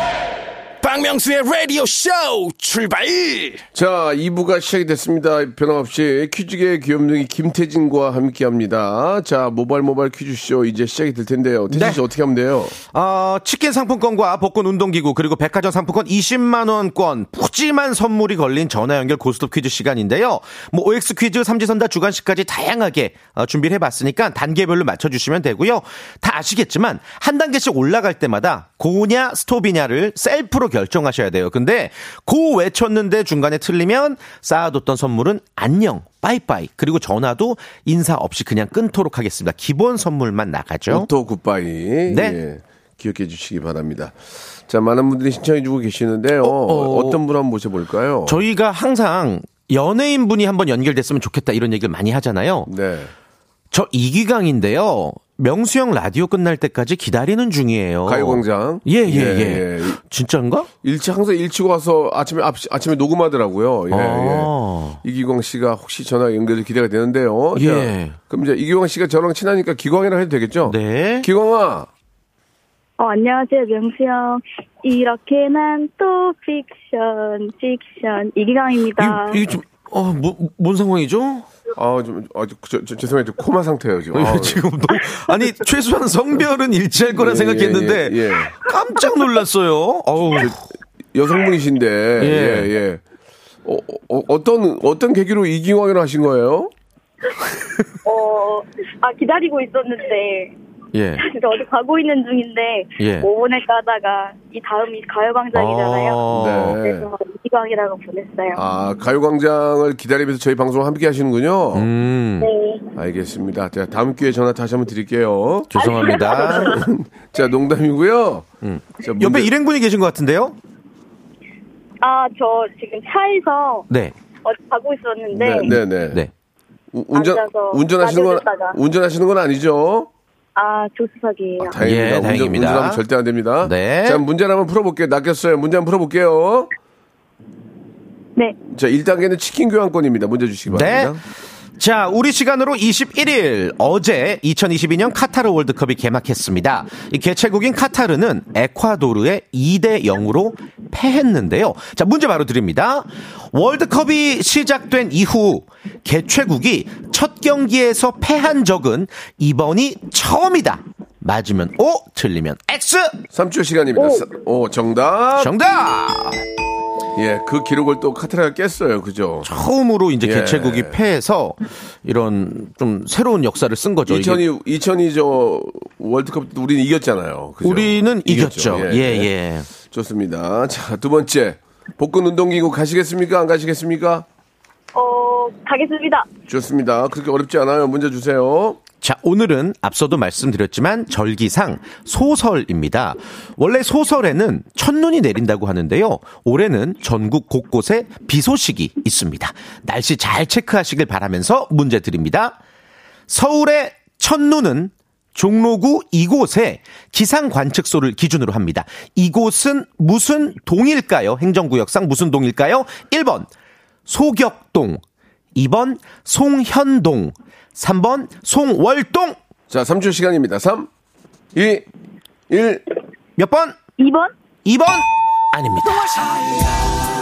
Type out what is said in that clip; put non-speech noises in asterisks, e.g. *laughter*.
박명수의 라디오 쇼 출발! 자, 2부가 시작이 됐습니다. 변함없이 퀴즈계의 귀염둥이 김태진과 함께 합니다. 자, 모발 모발 퀴즈쇼 이제 시작이 될 텐데요. 태진 네. 씨 어떻게 하면 돼요? 어, 치킨 상품권과 복권 운동기구 그리고 백화점 상품권 20만 원권 푸짐한 선물이 걸린 전화 연결 고스톱 퀴즈 시간인데요. 뭐 OX 퀴즈, 삼지선다 주간식까지 다양하게 어, 준비를 해봤으니까 단계별로 맞춰주시면 되고요. 다 아시겠지만 한 단계씩 올라갈 때마다 고냐 스톱이냐를 셀프로 결정하셔야 돼요. 근데 고 외쳤는데 중간에 틀리면 쌓아뒀던 선물은 안녕. 빠이빠이 그리고 전화도 인사 없이 그냥 끊도록 하겠습니다. 기본 선물만 어? 나가죠. 오토 굿바이. 네. 기억해 주시기 바랍니다. 자, 많은 분들이 신청해 주고 계시는데요. 어, 어, 떤분 한번 모셔볼까요? 저희가 항상 연예인 분이 한번 연결됐으면 좋겠다 이런 얘기를 많이 하잖아요. 네. 저 이기강인데요. 명수형 라디오 끝날 때까지 기다리는 중이에요. 어. 가요광장. 예, 예, 예, 예. 예. 진짜인가? 일치, 항상 일치고 와서 아침에, 앞- 아침에 녹음하더라고요. 예, 아. 예. 이기광 씨가 혹시 전화 연결이 기대가 되는데요. 자, 예. 그럼 이제 이기광 씨가 저랑 친하니까 기광이라 해도 되겠죠? 네. 기광아. 어, 안녕하세요, 명수 형. 이렇게 난 또 픽션, 픽션. 이기광입니다. 이, 이게 좀, 어, 뭐, 뭔 상황이죠? 아, 좀, 아, 저, 저, 죄송해요. 저 코마 상태예요, 지금. *laughs* 아, 지금 너무, 아니, 최소한 성별은 일치할 거라 예, 생각했는데, 예, 예. 깜짝 놀랐어요. 어우, 그, 여성분이신데 예. 예, 예. 어, 어, 어떤 어떤 계기로 이기광이라 하신 거예요? 어, 아, 기다리고 있었는데. 예. *laughs* 근데 어디 가고 있는 중인데. 예. 5분을 까다가 이 다음이 가요광장이잖아요. 아, 네. 그래서 이기광이라고 보냈어요. 아 가요광장을 기다리면서 저희 방송 함께 하시는군요. 음, 네. 알겠습니다. 제가 다음 기회에 전화 다시 한번 드릴게요. *laughs* 죄송합니다. 자 농담이고요. 자, 문제- 음. 옆에 일행분이 계신 것 같은데요? 아, 저 지금 차에서 네. 어디 가고 네, 있었는데. 네, 네. 네. 우- 운전 앉아서 운전하시는 건 라디오 듣다가. 운전하시는 건 아니죠? 아, 조수석이에요. 아, 다행입니다. 예, 운전, 다행입니다. 운전하면 절대 안 됩니다. 네. 자, 문제를 한번 풀어볼게요. 낚였어요. 문제 한번 풀어볼게요. 네. 자, 1단계는 치킨 교환권입니다. 문제 주시기 네. 바랍니다. 자, 우리 시간으로 21일 어제 2022년 카타르 월드컵이 개막했습니다. 이 개최국인 카타르는 에콰도르에 2대 0으로 패했는데요. 자, 문제 바로 드립니다. 월드컵이 시작된 이후 개최국이 첫 경기에서 패한 적은 이번이 처음이다. 맞으면 O, 틀리면 X. 3초 시간입니다. 오, 정답. 정답. 예, 그 기록을 또 카트라가 깼어요. 그죠? 처음으로 이제 예. 개최국이 패해서 이런 좀 새로운 역사를 쓴 거죠. 이게 2002, 2002 저 월드컵 때 우리는 이겼잖아요. 그죠? 우리는 이겼죠. 예예. 좋습니다. 자, 두 번째. 복근 운동기구 가시겠습니까? 안 가시겠습니까? 어, 가겠습니다. 좋습니다. 그렇게 어렵지 않아요. 문제 주세요. 자, 오늘은 앞서도 말씀드렸지만 절기상 소설입니다. 원래 소설에는 첫눈이 내린다고 하는데요. 올해는 전국 곳곳에 비 소식이 있습니다. 날씨 잘 체크하시길 바라면서 문제 드립니다. 서울의 첫눈은 종로구 이곳에 기상 관측소를 기준으로 합니다. 이곳은 무슨 동일까요? 행정구역상 무슨 동일까요? 1번 소격동, 2번 송현동, 3번 송월동. 자, 3초 시간입니다. 네, 3, 2, 1. 몇 번? 2번? 2번 아닙니다.